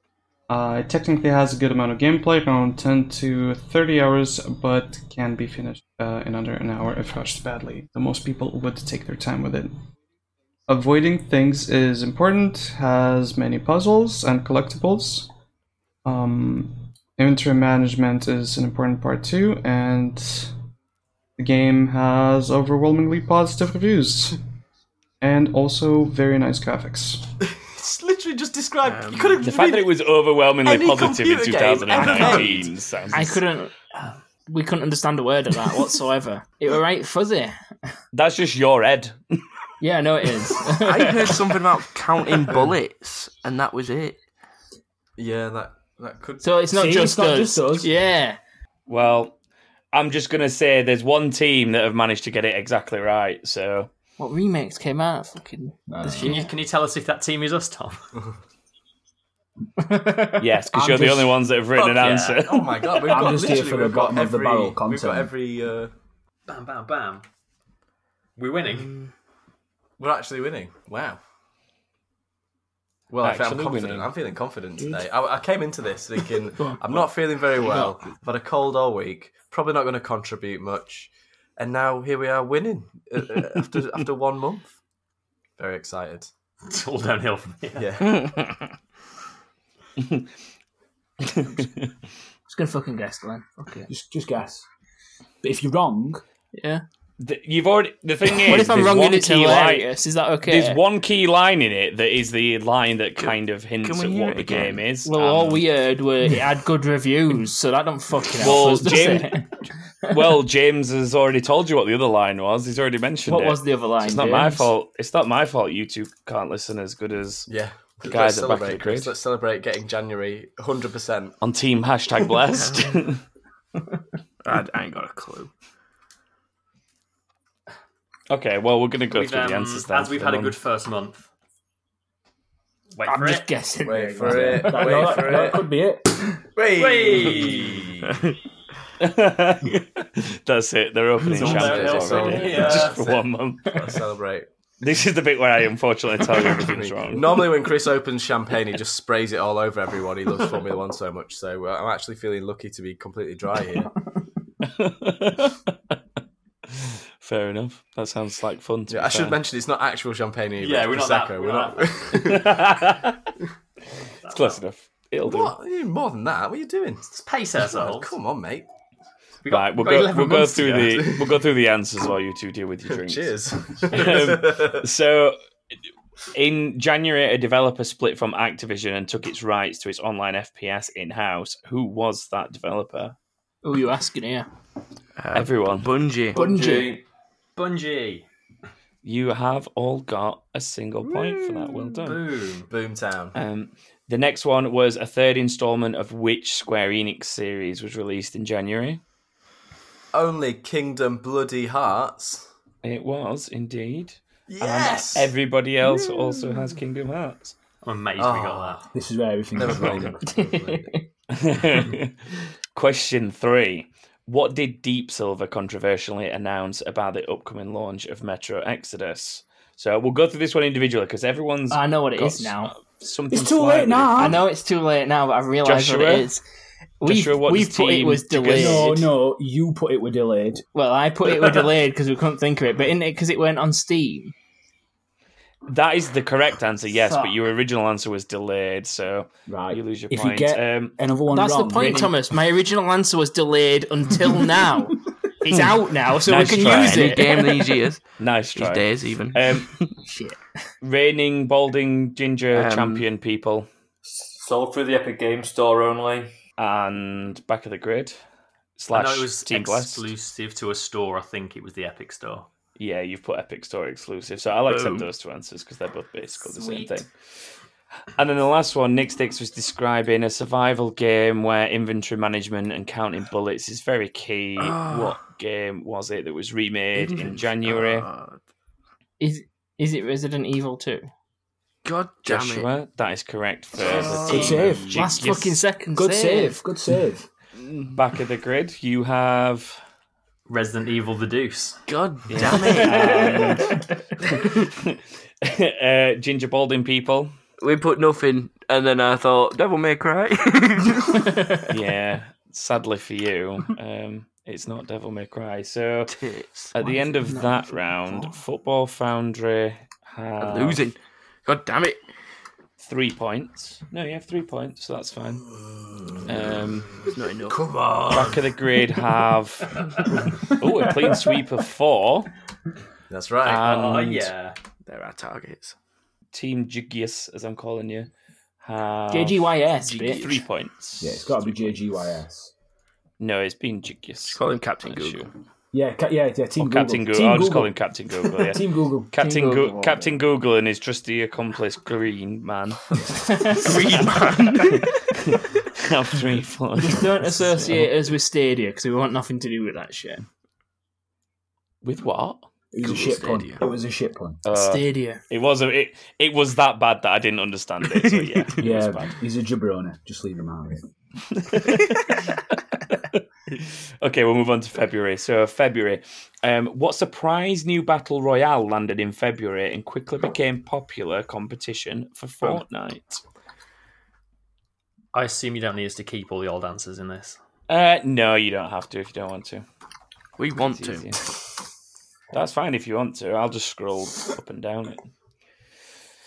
Uh, it technically has a good amount of gameplay, around 10 to 30 hours, but can be finished uh, in under an hour if rushed badly. The most people would take their time with it. Avoiding things is important, has many puzzles and collectibles. Um, inventory management is an important part too, and the game has overwhelmingly positive reviews. And also very nice graphics. It's literally just described. you could have Um, The fact that it was overwhelmingly Any positive in computer game ever 2019 sounds. I couldn't. We couldn't understand a word of that whatsoever. it were right fuzzy. That's just your head. Yeah, I know it is. I heard something about counting bullets, and that was it. Yeah, that that could. so it's not, See, just, it's not us. just us. Yeah. Well, I'm just going to say there's one team that have managed to get it exactly right. So What remakes came out fucking this Can you, year? can you tell us if that team is us, Tom? Yes, because I'm you're the just- only ones that have written an Fuck yeah. answer. Oh my god, we've got just here literally for the we've got bottom of the every- barrel We've content. got every. Uh, Bam, bam, bam. We're Mm. winning. we're actually winning. Wow. Well, I feel- I'm Actually confident. winning. I'm feeling confident today. I, I came into this thinking I'm not feeling very well. I've had a cold all week. Probably not going to contribute much. And now here we are winning uh, uh, after after one month. Very excited. It's all downhill from here. Yeah. Uh, Just gonna fucking guess, Glenn. Fuck it. Just, just guess. But if you're wrong, Yeah. Th- You've already. The thing is, What if I'm there's wrong one and it's key line. hilarious? Is that okay? There's one key line in it that is the line that kind of hints we at hear what it the again? game is. um, Well, all and- we heard were it had good reviews, so that don't fucking help Well, us, does James- it? well, James has already told you what the other line was. He's already mentioned What it. was the other line? it's not my James? fault. It's not my fault. You two can't listen as good as Yeah. guys Let's at the back of the celebrate, grid. Chris. Let's celebrate getting January 100%. on Team Hashtag Blessed. I, I ain't got a clue. okay, well, we're going to go We've, through um, the answers then. as we've for had a them. good first month. Wait I'm for just it. guessing. Wait for it. that, no, Wait that- for no, that it. could be it. Wait. That's it. They're opening all champagne there, it's all already. here. Just for one month. Let's celebrate. This is the bit where I unfortunately tell you everything's wrong. Normally, when Chris opens champagne, he just sprays it all over everyone. He loves Formula One so much, so uh, I'm actually feeling lucky to be completely dry here. Fair enough. That sounds like fun to Yeah, be I should fair. mention it's not actual champagne. Either. Yeah, it's we're not that- Prosecco. we're not it's close enough. It'll do. What? You need More than that? What are you doing? Let's pace Oh, ourselves. come on, mate. We got- Right, we'll got go. 11 We'll go months to through go. the. We'll go through the answers while you two deal with your drinks. Um, Cheers. Um, So, in January, a developer split from Activision and took its rights to its online FPS in house. Who was that developer? Who are you asking here? Everyone. Bungie. Bungie. Bungie. You have all got a single point for that. Well done. Boom. Boomtown. Um, the next one was a third installment of which Square Enix series was released in January? Only Kingdom Bloody Hearts. It was indeed. Yes. And everybody else also has Kingdom Hearts. I'm amazed we got that. This is where everything Never goes played wrong. it. Never played it. Question three. What did Deep Silver controversially announce about the upcoming launch of Metro Exodus? So we'll go through this one individually because everyone's I know what it got is now. s- Something It's too late slightly- I now. know it's too late now, but I realise what Joshua? it is. We Joshua, what we does put it team was together- delayed. No, no, you put it were delayed. Well, I put it were delayed because we couldn't think of it, but in it because it went on Steam. That is the correct answer, yes, Fuck. but your original answer was delayed, so Right. you lose your if point. you get um, another one That's wrong, the point, then- Thomas. My original answer was delayed until now. it's out now, so Nice we can try. use Any it. game these years, nice these try. days even. Um, Shit. reigning, balding, ginger Um, champion people Sold through the Epic Game Store only. and back of the grid I slash know it was team blessed. exclusive to a store. I think it was the Epic Store. Yeah, you've put Epic Store exclusive. So I'll accept Boom. those two answers because they're both basically Sweet. the same thing. And then the last one, Nick Sticks was describing a survival game where inventory management and counting bullets is very key. Ah. What game was it that was remade in Even- January? God, Is is it Resident Evil 2? God damn it. Joshua, that is correct for uh, the Oh. team. Good save. of Last Jigsaw. fucking second Good save. save. Good save. Mm. Back of the grid, you have Resident Evil The Deuce. God damn it. uh, Ginger Balding people. we put nothing, and then I thought, Devil May Cry. Yeah, sadly for you, um, it's not Devil May Cry. So Tits. At the end of that round, Football Foundry have Losing. God damn it. three points. No, you have three points, so that's fine. Mm. Um, It's not enough. Come on. back of the grid have oh a clean sweep of four. That's right. And oh yeah. There are targets. Team Jigius, as I'm calling you, have JGYS, bitch. three points. Yeah, it's got to be JGYS. No, it's been Jigius. Call him Captain That's Google. Yeah, ca- yeah, yeah. Team Google. Or Oh, Captain Google. Team I'll just Google. call him Captain Google. Yeah. Team Google. Captain Google, Go- won't Captain Google and his trusty accomplice Green Man Green man. have three points. Just don't associate us with Stadia because we want nothing to do with that shit. With what? It was a Google shit pun. Stadia. It was a shit pun. Uh, Stadia. it was a, it it was that bad that I didn't understand it. So yeah, it was Yeah, bad. he's a jabroni. Just leave him out of it. okay, we'll move on to February. So February, um, what surprise new battle royale landed in February and quickly became popular competition for Fortnite? Oh. I assume you don't need us to keep all the old answers in this. Uh, no, you don't have to if you don't want to. We want It's to. easier. That's fine if you want to. I'll just scroll up and down